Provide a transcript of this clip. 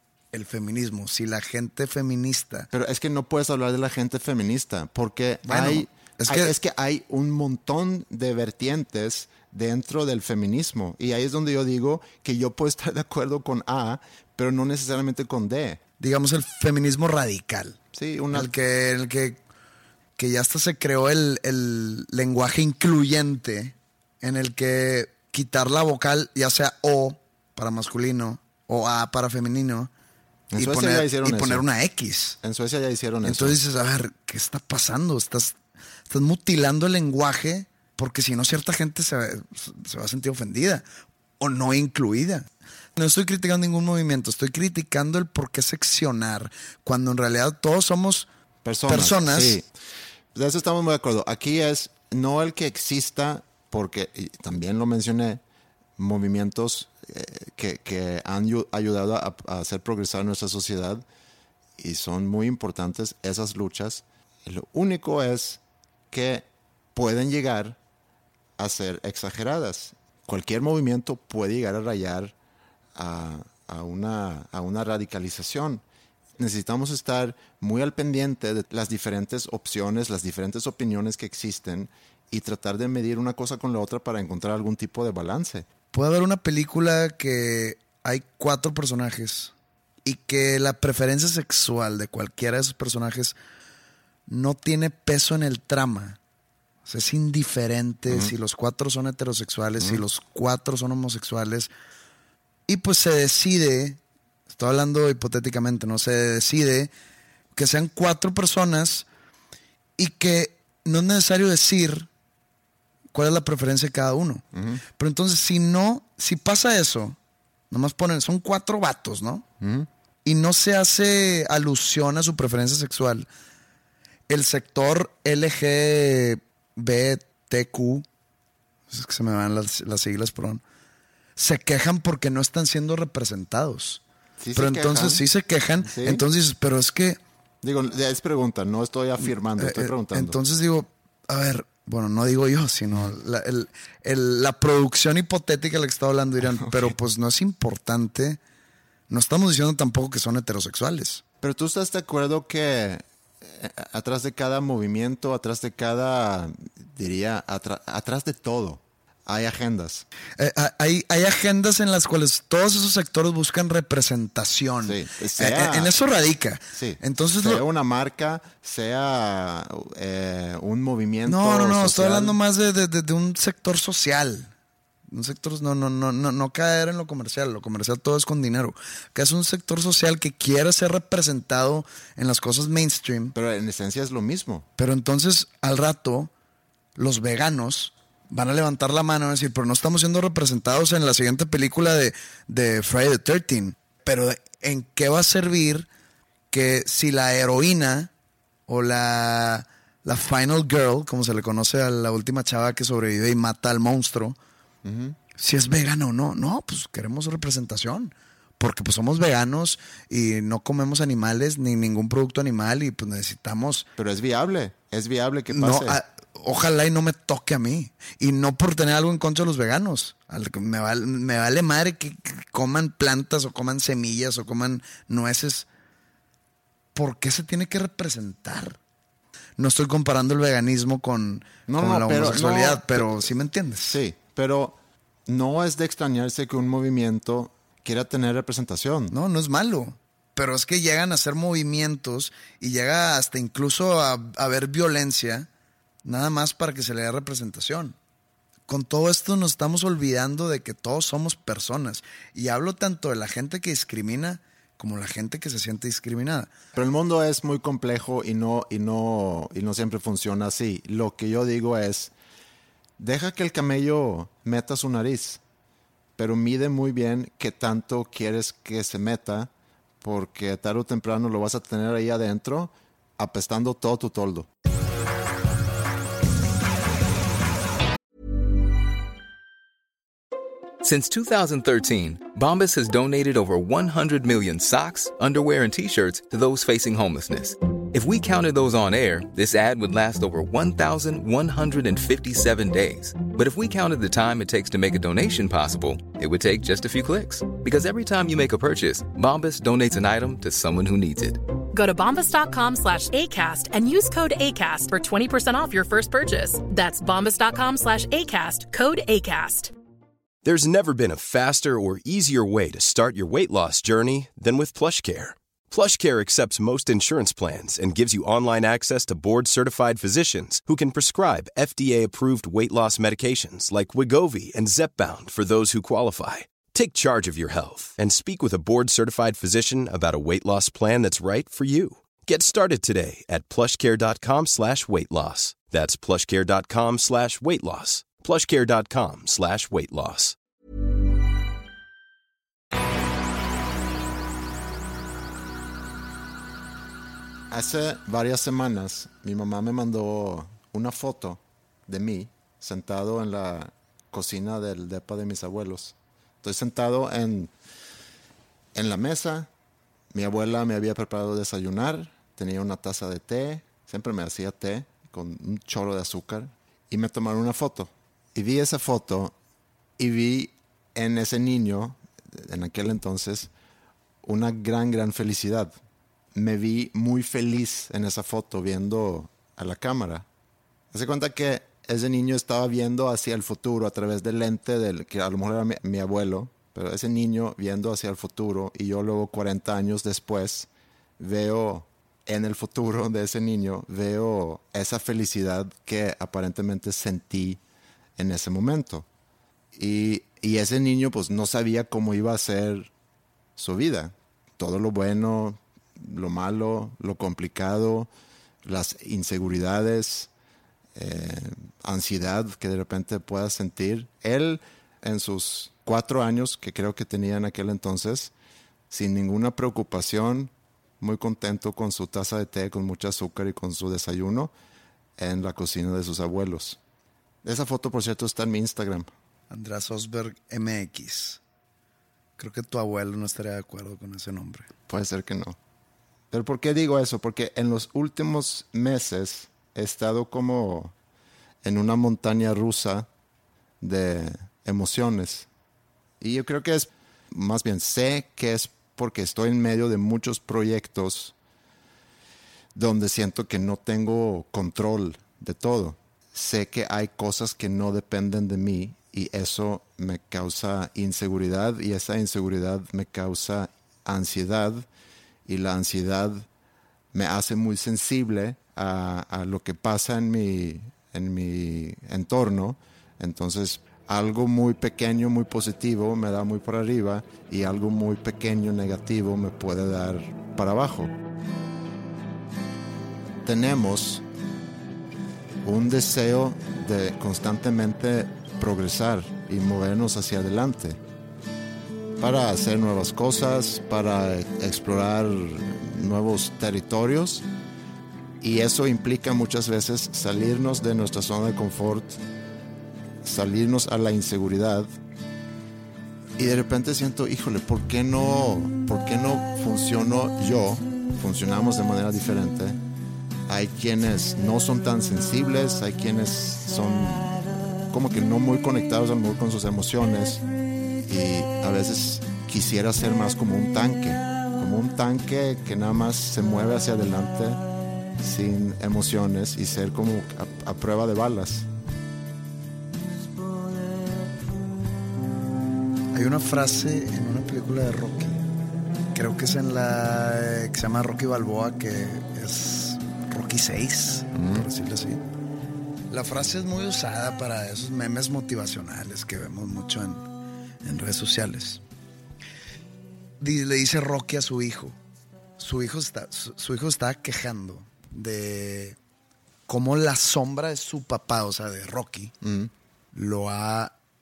el feminismo, si la gente feminista Pero es que no puedes hablar de la gente feminista, porque Bueno, hay, es hay- que- es que hay un montón de vertientes dentro del feminismo. Y ahí es donde yo digo que yo puedo estar de acuerdo con A, pero no necesariamente con D. digamos, el feminismo radical. Sí, una, El que, el que, que ya hasta se creó el, el lenguaje incluyente en el que quitar la vocal, ya sea O para masculino o A para femenino, En y Suecia poner, ya hicieron y poner eso. una X. en Suecia ya hicieron Entonces eso. dices, a ver, ¿qué está pasando? Estás, estás mutilando el lenguaje porque si no cierta gente se, se va a sentir ofendida o no incluida. No estoy criticando ningún movimiento, estoy criticando el por qué seccionar, cuando en realidad todos somos Personas. personas. Sí. De eso estamos muy de acuerdo. Aquí es no el que exista, porque también lo mencioné, movimientos eh, que, que han yu- ayudado a, a hacer progresar nuestra sociedad y son muy importantes esas luchas. Lo único es que pueden llegar a ser exageradas. Cualquier movimiento puede llegar a rayar a, a una, a una radicalización. Necesitamos estar muy al pendiente de las diferentes opciones, las diferentes opiniones que existen y tratar de medir una cosa con la otra para encontrar algún tipo de balance. Puede haber una película que hay cuatro personajes y que la preferencia sexual de cualquiera de esos personajes no tiene peso en el trama. O sea, es indiferente si los cuatro son heterosexuales, si los cuatro son homosexuales. Y pues se decide, estoy hablando hipotéticamente, no se decide que sean cuatro personas y que no es necesario decir cuál es la preferencia de cada uno. Pero entonces, si no, si pasa eso, nomás ponen, son cuatro vatos, ¿no? Y no se hace alusión a su preferencia sexual. El sector LGBTQ, es que se me van las, las siglas, perdón, se quejan porque no están siendo representados. Sí pero entonces quejan. sí se quejan. Sí. Entonces, pero es que Digo, es pregunta, no estoy afirmando, estoy eh, preguntando. Entonces digo, a ver, bueno, no digo yo, sino la, el- el- la producción hipotética de la que estaba hablando, dirán, pero pues no es importante. No estamos diciendo tampoco que son heterosexuales. Pero tú estás de acuerdo que eh, atrás de cada movimiento, atrás de cada, diría, atra- atrás de todo, hay agendas. Eh, ha- hay, hay agendas en las cuales todos esos sectores buscan representación. Sí, Eh, sea- en, en eso radica. Sí. Entonces, sea lo- una marca, sea eh, un movimiento. no, no, no, estoy hablando más de, de- de- de un sector social. Un sector, no, no, no, no, no caer en lo comercial. Lo comercial todo es con dinero. Que es un sector social que quiere ser representado en las cosas mainstream. Pero en esencia es lo mismo. Pero entonces, al rato, los veganos van a levantar la mano y decir, pero no estamos siendo representados en la siguiente película de, de Friday the 13. Pero ¿en qué va a servir que si la heroína o la, la final girl, como se le conoce a la última chava que sobrevive y mata al monstruo, si es vegana o no? No, pues queremos representación. Porque pues somos veganos y no comemos animales ni ningún producto animal y pues necesitamos Pero es viable. Es viable que no, pase. a- ojalá y no me toque a mí. Y no por tener algo en contra de los veganos. Me vale, me vale madre que coman plantas o coman semillas o coman nueces. ¿Por qué se tiene que representar? No estoy comparando el veganismo con, No, con no, la pero- homosexualidad, no, pero sí me entiendes. Sí, pero no es de extrañarse que un movimiento quiera tener representación. No, no es malo. Pero es que llegan a hacer movimientos y llega hasta incluso a, a haber violencia, nada más para que se le dé representación. Con todo esto nos estamos olvidando de que todos somos personas. Y hablo tanto de la gente que discrimina como la gente que se siente discriminada. Pero el mundo es muy complejo y no, y no, y no siempre funciona así. Lo que yo digo es, deja que el camello meta su nariz, pero mide muy bien qué tanto quieres que se meta, porque tarde o temprano lo vas a tener ahí adentro, apestando todo tu toldo. Since 2013, Bombas has donated over 100 million socks, underwear, and t shirts to those facing homelessness. If we counted those on air, this ad would last over 1,157 days. But if we counted the time it takes to make a donation possible, it would take just a few clicks. Because every time you make a purchase, Bombas donates an item to someone who needs it. Go to bombas.com slash ACAST and use code ACAST for 20% off your first purchase. That's bombas.com slash ACAST, code ACAST. There's never been a faster or easier way to start your weight loss journey than with PlushCare. PlushCare accepts most insurance plans and gives you online access to board-certified physicians who can prescribe FDA-approved weight loss medications like Wigovi and Zepbound for those who qualify. Take charge of your health and speak with a board-certified physician about a weight loss plan that's right for you. Get started today at plushcare.com slash weight loss. That's plushcare.com slash weight loss. plushcare.com slash weight loss. Hace varias semanas mi mamá me mandó una foto de mí sentado en la cocina del depa de mis abuelos. Estoy sentado en, en la mesa. Mi abuela me había preparado desayunar. Tenía una taza de té. Siempre me hacía té con un chorro de azúcar. Y me tomaron una foto. Y vi esa foto y vi en ese niño, en aquel entonces, una gran, gran felicidad. Me vi muy feliz en esa foto viendo a la cámara. Hace cuenta que ese niño estaba viendo hacia el futuro a través del lente del que a lo mejor era mi, mi, abuelo, pero ese niño viendo hacia el futuro y yo luego 40 años después veo en el futuro de ese niño, veo esa felicidad que aparentemente sentí en ese momento. Y, y ese niño pues no sabía cómo iba a ser su vida. Todo lo bueno, lo malo, lo complicado, las inseguridades, eh, ansiedad que de repente pueda sentir. Él en sus cuatro años que creo que tenía en aquel entonces, sin ninguna preocupación, muy contento con su taza de té con mucho azúcar y con su desayuno en la cocina de sus abuelos. Esa foto, por cierto, está en mi Instagram. András Osberg MX. Creo que tu abuelo no estaría de acuerdo con ese nombre. Puede ser que no. Pero ¿por qué digo eso? Porque en los últimos meses he estado como en una montaña rusa de emociones. Y yo creo que es, más bien, sé que es porque estoy en medio de muchos proyectos donde siento que no tengo control de todo. Sé que hay cosas que no dependen de mí y eso me causa inseguridad y esa inseguridad me causa ansiedad y la ansiedad me hace muy sensible a, a lo que pasa en mi, en mi entorno. Entonces, algo muy pequeño, muy positivo me da muy por arriba y algo muy pequeño, negativo me puede dar para abajo. Tenemos un deseo de constantemente progresar y movernos hacia adelante para hacer nuevas cosas, para explorar nuevos territorios y eso implica muchas veces salirnos de nuestra zona de confort, salirnos a la inseguridad y de repente siento, híjole, ¿por qué no, por qué no funciono yo? Funcionamos de manera diferente. Hay quienes no son tan sensibles, hay quienes son como que no muy conectados al con sus emociones y a veces quisiera ser más como un tanque, como un tanque que nada más se mueve hacia adelante sin emociones y ser como a, a prueba de balas. Hay una frase en una película de Rocky, creo que es en la que se llama Rocky Balboa, que Rocky 6, por decirlo así. La frase es muy usada para esos memes motivacionales que vemos mucho en, en redes sociales. Le dice Rocky a su hijo. Su hijo está, su, su hijo está quejando de cómo la sombra de su papá, o sea, de Rocky, mm. lo, ha,